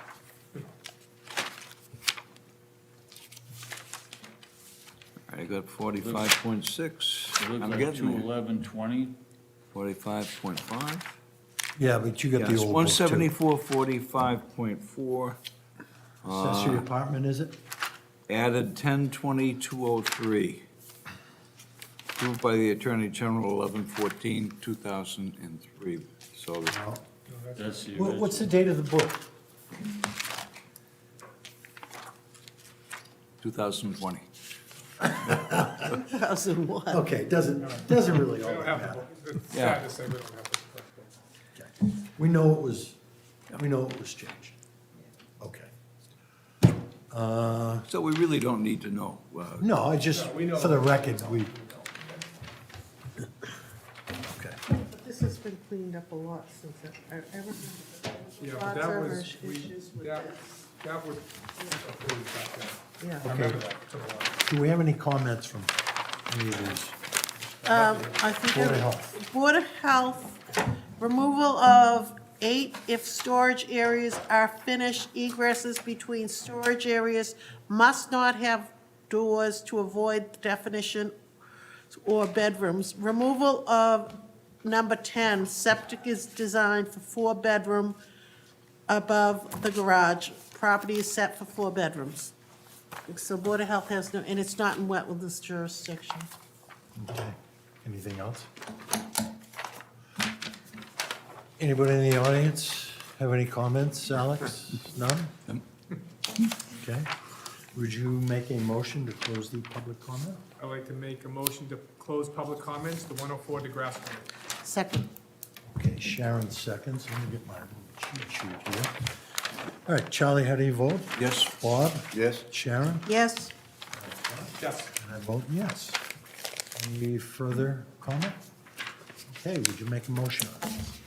I got forty-five point six. It looks I'm like two getting eleven twenty. Forty-five point five? Yeah, but you got the Yes, old book one too. seventy-four, forty-five point four, Accessory apartment, is it? added ten twenty, two oh three. Approved by the Attorney General, eleven fourteen, two thousand and three. So No. That's the What- What's original. the date of the book? two thousand and twenty. 2001. Okay, doesn't, doesn't really They all don't have that the matter. book, it's sad Yeah. to say we don't have the book. We know it was, we know it was changed. Okay. Uh, So we really don't need to know. uh, No, I just, No, we know. for the record, we. Okay. But This has been cleaned up a lot since I, I remember. Yeah, but Lots that of was- we- issues with that- this. That was approved back Yeah. then. I remember that, it took a while. Do we have any comments from any of these? Um, I think. Board of I- Health. Board of Health, removal of eight if storage areas are finished, egresses between storage areas must not have doors to avoid the definition or bedrooms. Removal of number ten, septic is designed for four bedroom above the garage. Property is set for four bedrooms. So Board of Health has no, and it's not in wetlands jurisdiction. Okay. Anything else? Anybody in the audience have any comments? Alex? None? Okay. Would you make a motion to close the public comment? I'd like to make a motion to close public comments, the one oh four DeGrasse Road. Second. Okay, Sharon seconds. Let me get my little cheat sheet here. All right, Charlie, how do you vote? Yes? Bob? Yes. Sharon? Yes. Yes. And I vote yes. Any further comment? Okay, would you make a motion on it?